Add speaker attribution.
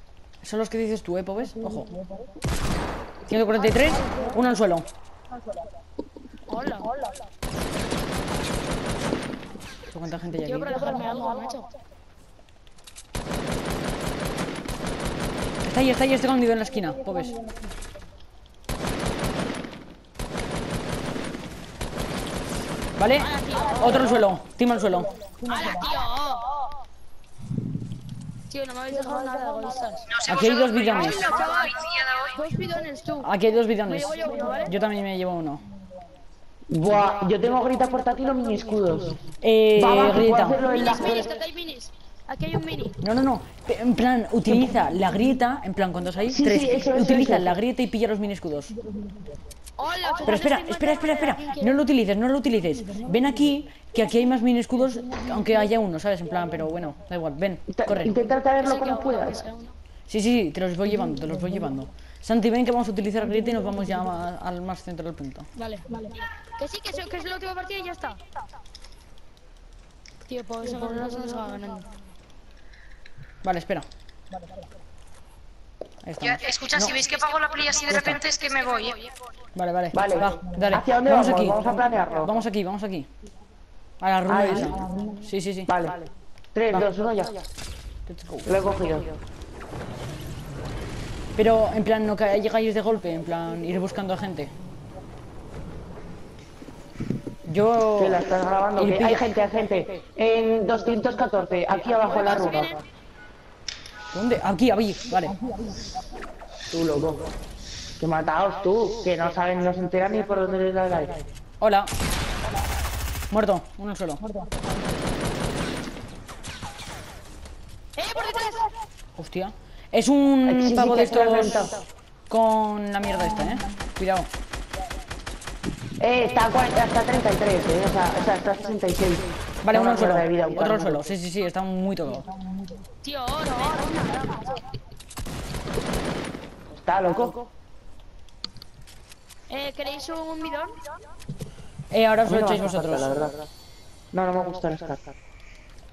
Speaker 1: Son los que dices tú, ¿eh, Pobes? Ojo. 143, uno al suelo.
Speaker 2: Hola.
Speaker 1: ¿Cuánta gente hay aquí?
Speaker 2: pero dejarme algo, macho.
Speaker 1: Está ahí, está ahí, está escondido en la esquina, Pobes. ¿Vale? Otro al suelo, team al suelo.
Speaker 2: ¡Hala, tío! Tío, no me habéis dejado nada, egoístas.
Speaker 1: Aquí hay dos bidones.
Speaker 2: Hola, chaval. Dos bidones, tú.
Speaker 1: Aquí hay dos bidones.
Speaker 2: Me llevo yo uno, ¿vale?
Speaker 1: Yo también me llevo uno.
Speaker 3: Buah, yo tengo grita portátil o mini escudos.
Speaker 1: Eh,
Speaker 3: Va, va.
Speaker 2: Minis, minis, que aquí hay minis. Aquí hay un mini.
Speaker 1: No, no, no. En plan, utiliza la grieta. En plan, cuando hay
Speaker 3: Sí,
Speaker 1: tres,
Speaker 3: sí, eso, eso,
Speaker 1: utiliza
Speaker 3: eso.
Speaker 1: la grieta y pilla los mini escudos.
Speaker 2: Hola,
Speaker 1: Pero espera, espera, espera, espera. No lo utilices, no lo utilices. Ven aquí, que aquí hay más mini escudos, aunque haya uno, ¿sabes? En plan, pero bueno, da igual. Ven, corre.
Speaker 3: Intenta traerlo como puedas.
Speaker 1: Sí, sí, sí, te los voy llevando, te los voy llevando. Santi, ven que vamos a utilizar grieta y nos vamos ya a- al más centro del punto.
Speaker 2: Vale, vale. Que sí, que, sí, que es la última partida y ya está. Tío, pues esa carrera se nos va ganando.
Speaker 1: Vale, espera. Ahí
Speaker 4: Ya, escucha, si veis que pago la play así de repente es que me voy, ¿eh?
Speaker 1: Vale, vale.
Speaker 3: Vale.
Speaker 1: Va, dale.
Speaker 3: ¿Hacia dónde
Speaker 1: vamos
Speaker 3: vamos?
Speaker 1: aquí.
Speaker 3: Vamos a planearlo.
Speaker 1: Vamos aquí, vamos aquí. A la runa esa. Sí, sí, sí.
Speaker 3: Vale. 3, 2, 1, ya. Lo he cogido.
Speaker 1: Pero en plan, no que llegáis de golpe, en plan, ir buscando a gente. Yo.
Speaker 3: Que la estás grabando. Que hay gente, hay gente. En 214, aquí abajo en la ruta.
Speaker 1: ¿Dónde? Aquí, aquí, vale.
Speaker 3: Tú, loco. Que mataos tú, que no saben, no se enteran ni por dónde les da
Speaker 1: Hola. Muerto, uno solo.
Speaker 2: ¡Eh, por detrás!
Speaker 1: Hostia. Es un
Speaker 3: Sí, sí,
Speaker 1: pavo
Speaker 3: que
Speaker 1: de estos con la mierda esta, eh. Cuidado.
Speaker 3: Eh, está a 40 hasta 33, eh. O sea, o sea, hasta 66.
Speaker 1: Vale,
Speaker 3: No
Speaker 1: uno al suelo.
Speaker 3: vida,
Speaker 1: Otro al suelo. Sí, sí, sí, está muy tocado.
Speaker 2: Tío, oro, oro.
Speaker 3: Está loco.
Speaker 2: Eh, ¿queréis un bidón?
Speaker 1: Eh, ahora os lo
Speaker 3: no
Speaker 1: echáis vosotros.
Speaker 3: la verdad. No, no me gusta el scar.